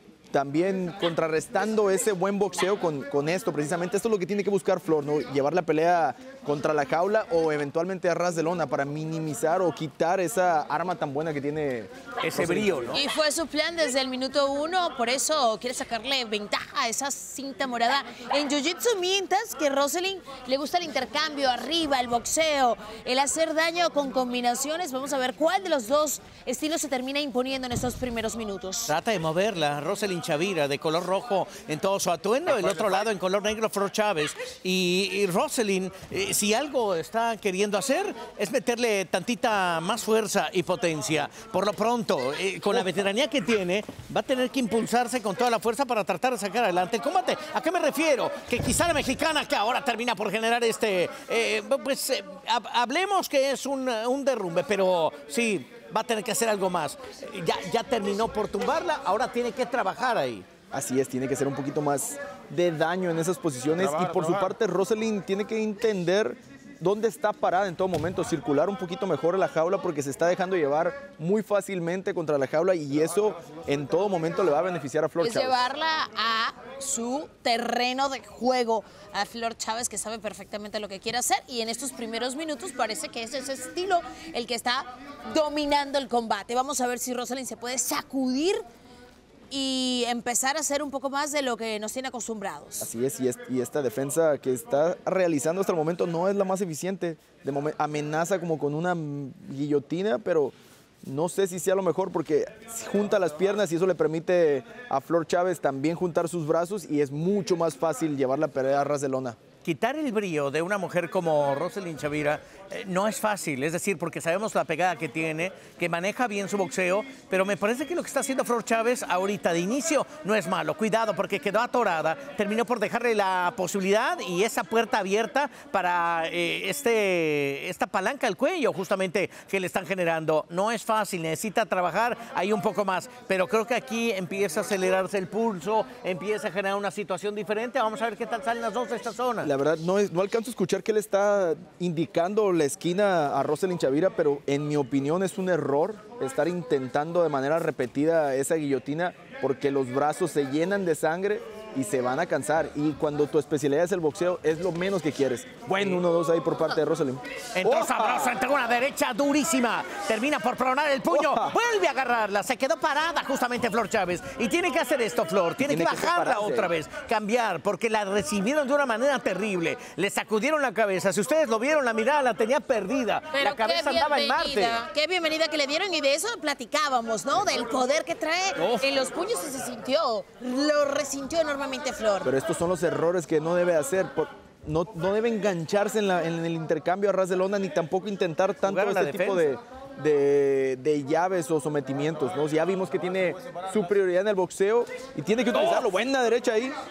también contrarrestando ese buen boxeo con, con, esto, precisamente esto es lo que tiene que buscar Flor, ¿no? llevar la pelea contra la jaula o eventualmente a ras de lona para minimizar o quitar esa arma tan buena que tiene ese brío. ¿no? Y fue su plan desde el minuto uno, por eso quiere sacarle ventaja a esa cinta morada en Jiu-Jitsu, mientras que Rosalind le gusta el intercambio arriba, el boxeo, el hacer daño con combinaciones. Vamos a ver cuál de los dos estilos se termina imponiendo en estos primeros minutos. Trata de moverla, Chavira, de color rojo en todo su atuendo, el otro lado en color negro, Flor Chávez. Y, y Rosalind, eh, si algo está queriendo hacer, es meterle tantita más fuerza y potencia. Por lo pronto, eh, con la veteranía que tiene, va a tener que impulsarse con toda la fuerza para tratar de sacar adelante el combate. ¿A qué me refiero? Que quizá la mexicana, que ahora termina por generar este, eh, pues hablemos que es un, un derrumbe, pero sí, va a tener que hacer algo más. Ya, ya terminó por tumbarla, ahora tiene que trabajar ahí. Así es, tiene que ser un poquito más de daño en esas posiciones. y por su parte, Rosalind tiene que entender dónde está parada en todo momento, circular un poquito mejor la jaula porque se está dejando llevar muy fácilmente contra la jaula y eso en todo momento le va a beneficiar a Flor es Chávez. llevarla a su terreno de juego a Flor Chávez que sabe perfectamente lo que quiere hacer y en estos primeros minutos parece que es ese estilo el que está dominando el combate. Vamos a ver si Rosalind se puede sacudir y empezar a hacer un poco más de lo que nos tiene acostumbrados. Así es, y, es, y esta defensa que está realizando hasta el momento no es la más eficiente. Amenaza como con una guillotina, pero no sé si sea lo mejor porque junta las piernas y eso le permite a Flor Chávez también juntar sus brazos y es mucho más fácil llevar la pelea a ras de lona quitar el brillo de una mujer como Rosalind Chavira eh, no es fácil, es decir, porque sabemos la pegada que tiene, que maneja bien su boxeo, pero me parece que lo que está haciendo Flor Chávez ahorita de inicio no es malo. Cuidado, porque quedó atorada, terminó por dejarle la posibilidad y esa puerta abierta para eh, este, esta palanca al cuello justamente que le están generando. No es fácil, necesita trabajar ahí un poco más, pero creo que aquí empieza a acelerarse el pulso, empieza a generar una situación diferente. Vamos a ver qué tal salen las dos de esta zona. Verdad, no, no alcanzo a escuchar qué le está indicando la esquina a Rosalind Chavira, pero en mi opinión es un error estar intentando de manera repetida esa guillotina porque los brazos se llenan de sangre y se van a cansar. Y cuando tu especialidad es el boxeo, es lo menos que quieres. Bueno, uno, dos ahí por parte de Rosalind. Entró sabroso, entró una derecha durísima. Termina por pronar el puño. Vuelve a agarrarla. Se quedó parada justamente Flor Chávez. Y tiene que hacer esto, Flor. Tiene, tiene que, que bajarla otra vez. Cambiar, porque la recibieron de una manera terrible. Le sacudieron la cabeza. Si ustedes lo vieron, la mirada la tenía perdida. Pero la cabeza andaba en Marte. Qué bienvenida que le dieron. Y de eso platicábamos, ¿no? Del poder que trae oh. en los puños y se sintió. Lo resintió enormemente Flor. Pero estos son los errores que no debe hacer. Por, no, no, debe engancharse en, la, en, el intercambio a ras de lona ni tampoco intentar tanto este defensa. tipo de, de, de, llaves o sometimientos. ¿no? Ya vimos que tiene su prioridad en el boxeo y tiene que utilizarlo. Buena derecha ahí.